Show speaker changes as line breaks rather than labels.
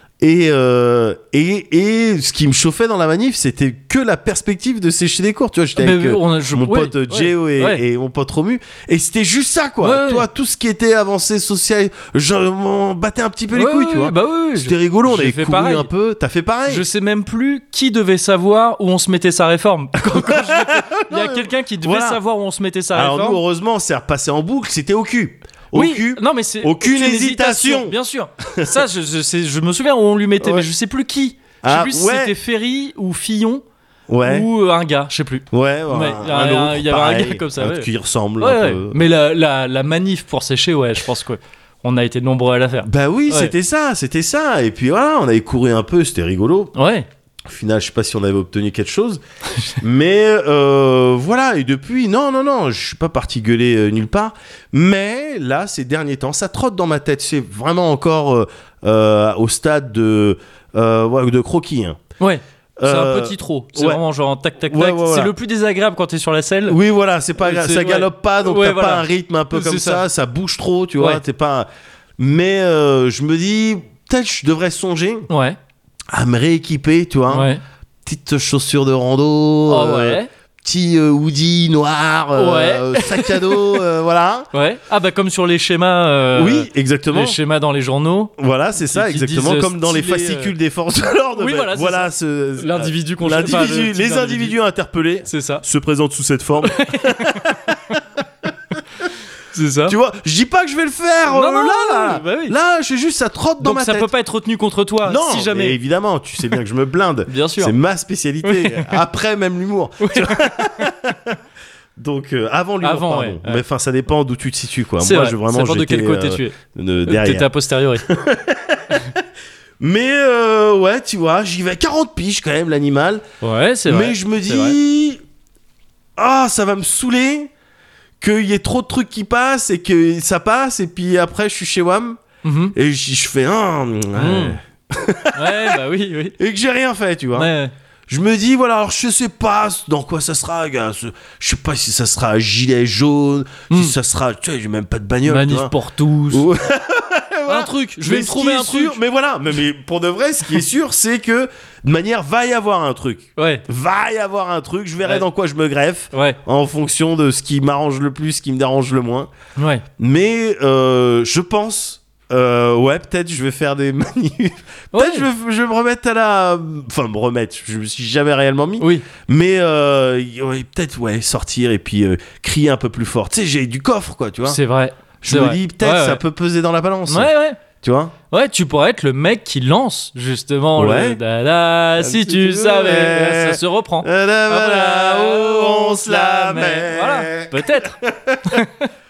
Et, euh, et, et ce qui me chauffait dans la manif, c'était que la perspective de sécher des cours. Tu vois, j'étais
Ah, Mais
avec euh,
on a- je-
mon
ouais,
pote euh,
ouais,
Géo et,
ouais.
et mon pote Romu. Et c'était juste ça, quoi.
Ouais,
Toi,
ouais.
tout ce qui était avancé social, je m'en battais un petit peu les
Ouais,
couilles,
ouais,
tu vois.
Bah oui,
c'était rigolo, on
j'ai
avait
fait
couru
pareil.
un peu. T'as fait pareil
Je sais même plus qui devait savoir où on se mettait sa réforme. Quand- quand je l'ai fait, Il y a
Non,
quelqu'un qui devait
voilà.
savoir où on se mettait sa
Alors
réforme.
nous, heureusement, c'est repassé en boucle, c'était au cul. Au
oui,
cul,
non, mais c'est
aucune hésitation.
Bien sûr. Ça, je, je, sais- je me souviens où on lui mettait,
Ouais.
mais je sais plus qui. Je sais
Ah,
plus si
ouais.
c'était Ferry ou Fillon
ouais.
ou euh, un gars, je sais plus.
Ouais, un,
Ouais, il y a-
un
un-
autre,
il y avait un
pareil,
gars comme ça,
un
ouais.
qui ressemble
Ouais,
un
ouais.
peu.
Mais la, la, la manif pour sécher, ouais, je pense que on a été nombreux à la faire.
Bah oui,
Ouais.
c'était ça, c'était ça. Et puis voilà, on avait couru un peu, c'était rigolo.
Ouais,
Au final, je sais pas si on avait obtenu quelque chose. mais euh, voilà, et depuis, non, non, non, je suis pas parti gueuler euh, nulle part. Mais là, ces derniers temps, ça trotte dans ma tête. C'est vraiment encore euh, euh, au stade de, euh, ouais, de croquis. hein.
ouais. C'est
Euh,
un petit trop. C'est
ouais.
vraiment genre en tac tac tac.
Ouais, ouais,
C'est
voilà.
le plus désagréable quand t'es sur la selle.
Oui, voilà, c'est pas
Euh,
gra-
c'est-
ça galope pas, donc
Ouais,
t'as
voilà.
pas un rythme un peu comme
C'est
ça.
ça.
ça, bouge trop, tu vois,
Ouais.
t'es pas. Mais euh, je me dis, peut-être je devrais songer
Ouais,
à me rééquiper, tu vois.
ouais.
Petites chaussures de rando,
Ah
euh,
ouais,
petit euh, hoodie noir, euh, sac à dos, euh, voilà.
ouais. Ah bah comme sur les schémas. euh,
oui, exactement.
Les schémas dans les journaux.
Voilà, c'est ça,
qui disent,
exactement,
euh,
comme dans les
stylé,
fascicules des forces de l'ordre.
Oui,
Ben,
voilà, c'est
ce-
L'individu qu'on
l'individu,
enfin, le type
les
d'individu.
individus interpellés
C'est ça.
se présentent sous cette forme.
C'est ça.
tu vois, je dis pas que je vais le faire
Non, non,
euh, là,
non,
là,
bah oui.
là, je suis juste ça trotte dans
Donc
ma
ça
tête.
peut pas être retenu contre toi.
non,
si
mais
jamais.
évidemment, tu sais bien que je me blinde.
Bien sûr.
C'est ma spécialité.
Oui.
Après, même l'humour. Tu vois. Donc euh, avant l'humour,
Avant,
pardon.
ouais, ouais.
Mais enfin, ça dépend d'où tu te situes, quoi.
C'est
Moi,
vrai.
je vraiment,
Ça dépend de
j'étais,
quel côté
euh,
tu es.
de- derrière.
T'étais a posteriori.
Mais euh, ouais, tu vois, j'y vais 40 piges quand même l'animal.
ouais, c'est vrai.
Mais je me
c'est vrai.
dis, ah, ça va me saouler qu'il y ait trop de trucs qui passent et que ça passe. Et puis après, je suis chez WAM
Mhm.
et j- je fais un.
Mm. Ouais, bah oui, oui.
Et que j'ai rien fait, tu vois.
Ouais.
Je me dis, voilà, alors je sais pas dans quoi ça sera, gars. Ce- Je sais pas si ça sera un gilet jaune,
Mm.
si ça sera. Tu sais, j'ai même pas de bagnole. tu
Manif
vois.
pour tous.
Ou- voilà.
un truc. Je vais me
Mais ce
trouver
qui est
un truc.
sûr- Mais voilà, mais, mais pour de vrai, ce qui est sûr, c'est que de manière va y avoir un truc.
Ouais,
Va y avoir un truc. Je verrai
Ouais.
dans quoi je me greffe
ouais,
en fonction de ce qui m'arrange le plus, ce qui me dérange le moins.
ouais.
Mais euh, je pense. euh, ouais, peut-être je vais faire des manifs.
Ouais.
Peut-être je, vais- je vais me remettre à la. Enfin, me remettre, je me suis jamais réellement mis.
Oui,
Mais euh, y- ouais, peut-être, ouais, sortir et puis euh, crier un peu plus fort. Tu sais, j'ai du coffre, quoi, tu vois.
c'est vrai.
Je
c'est
me
vrai.
dis, peut-être
Ouais, ouais.
ça peut peser dans la balance.
Ouais, ouais.
Tu vois
Ouais, tu pourrais être le mec qui lance justement le
Ouais.
da, da, si
si
tu
tu
savais,
voulais.
ça se reprend.
Ah, là, voilà, oh, on se la met.
Voilà, peut-être.